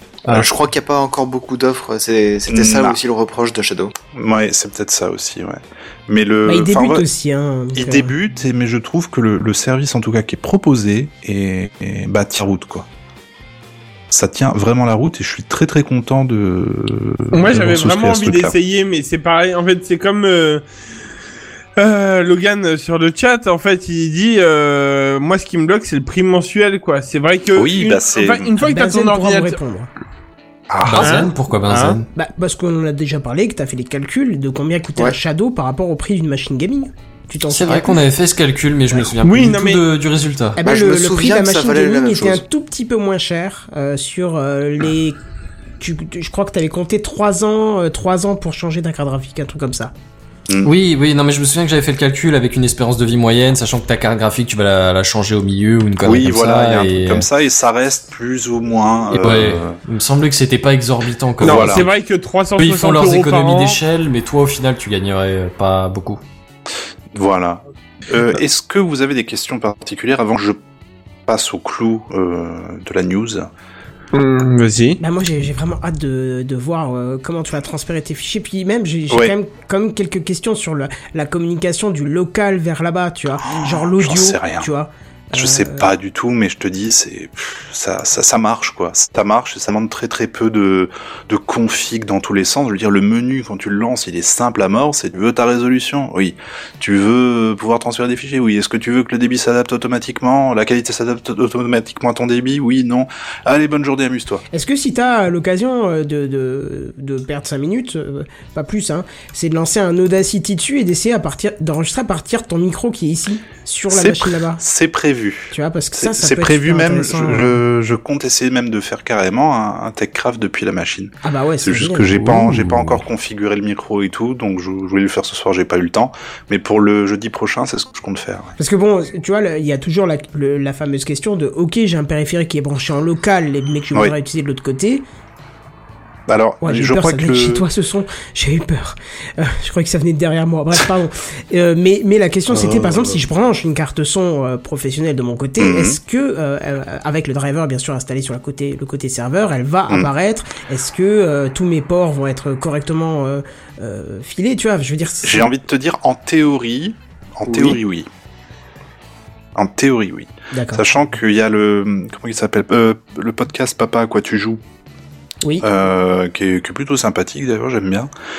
Ah. Euh, je crois qu'il n'y a pas encore beaucoup d'offres. c'est- C'était ça Non. aussi le reproche de Shadow. ouais c'est peut-être ça aussi ouais. Mais le Bah, il enfin, débute ouais, aussi. Hein, donc, il euh, débute, et- mais je trouve que le, le service en tout cas qui est proposé est, est- bah tire route quoi. Ça tient vraiment la route et je suis très très content de. Moi, d'avoir j'avais souscrit vraiment à ce envie truc-là. d'essayer, mais c'est pareil. En fait, c'est comme euh, euh, Logan euh, sur le chat. En fait, il dit euh, moi, ce qui me bloque, c'est le prix mensuel, quoi. C'est vrai que Oui, une, bah, c'est- enfin, une fois que t'as Benzen ton pourra me ordinateur, répondre. Ah, hein. Benzen, pourquoi Benzen Bah, parce qu'on en a déjà parlé, que t'as fait les calculs de combien coûtait Ouais. un Shadow par rapport au prix d'une machine gaming. Tu t'en C'est souviens vrai qu'on avait fait ce calcul, mais je me souviens Oui, plus du non, tout mais- de- du résultat. Eh ben, Bah, je le, me le prix de souviens la que ça machine valait la gaming même était un chose. tout petit peu moins cher euh, sur euh, les. Tu, tu- je crois que t'avais compté 3 ans, euh, 3 ans pour changer d'un carte graphique, un truc comme ça. Oui, oui, non, mais je me souviens que j'avais fait le calcul avec une espérance de vie moyenne, sachant que ta carte graphique, tu vas la, la changer au milieu ou une connerie Oui, comme voilà, ça. il y a un et- euh, truc comme ça et ça reste plus ou moins. et euh, ouais, il me semblait que c'était pas exorbitant comme non, Voilà. c'est vrai que Eux, 360 ils font leurs euros par économies an. d'échelle, mais toi, au final, tu gagnerais euh, pas beaucoup. Voilà. Euh, Est-ce que vous avez des questions particulières avant que je passe au clou euh, de la news Hum, Vas-y. Bah, moi, j'ai j'ai vraiment hâte de, de voir euh, comment tu vas transférer tes fichiers. Puis même, j'ai j'ai Ouais. quand, même, quand même quelques questions sur la, la communication du local vers là-bas, tu vois. Genre l'audio, Ah, j'en sais rien. tu vois. Je Euh, sais pas du tout, mais je te dis, c'est pff, ça, ça, ça marche quoi. Ça marche et ça demande très très peu de, de config dans tous les sens. Je veux dire, le menu quand tu le lances, il est simple à mort. C'est tu veux ta résolution, oui. Tu veux pouvoir transférer des fichiers, oui. Est-ce que tu veux que le débit s'adapte automatiquement, la qualité s'adapte automatiquement à ton débit, oui, non. Allez, bonne journée, amuse-toi. Est-ce que si t'as l'occasion euh, de, de, de perdre 5 minutes, euh, pas plus, hein, c'est de lancer un Audacity dessus et d'essayer à partir d'enregistrer à partir de ton micro qui est ici, sur la C'est machine là-bas. C'est prévu. Tu vois, parce que ça, C'est ça c'est peut être prévu super même, je, intéressant. je- je compte essayer même de faire carrément un, un TechCraft depuis la machine. Ah bah ouais, C'est juste génial. que j'ai pas, Ouh. j'ai pas encore configuré le micro et tout, donc je, je voulais le faire ce soir, j'ai pas eu le temps. Mais pour le jeudi prochain, c'est ce que je compte faire. ouais. Parce que bon, tu vois, le- il y a toujours la, le- la fameuse question de ok, j'ai un périphérique qui est branché en local, les mecs que je Oui. voudrais utiliser de l'autre côté. Alors, Ouais, j'ai eu je peur, crois ça que venait de le- chez toi ce son. J'ai eu peur. Euh, je croyais que ça venait de derrière moi. Bref, pardon. Euh, mais, mais la question c'était, par exemple, si je branche une carte son euh, professionnelle de mon côté, Euh, Mhm. est-ce que, euh, euh, avec le driver bien sûr installé sur la côté, le côté serveur, elle va Mhm. apparaître Est-ce que euh, tous mes ports vont être correctement euh, euh, filés Tu vois, je veux dire. c'est- j'ai envie de te dire, en théorie, en Oui. théorie, oui. En théorie, oui. D'accord. Sachant qu'il y a le comment il s'appelle Euh, le podcast Papa à quoi tu joues Oui. euh, qui, est, qui est plutôt sympathique d'ailleurs j'aime bien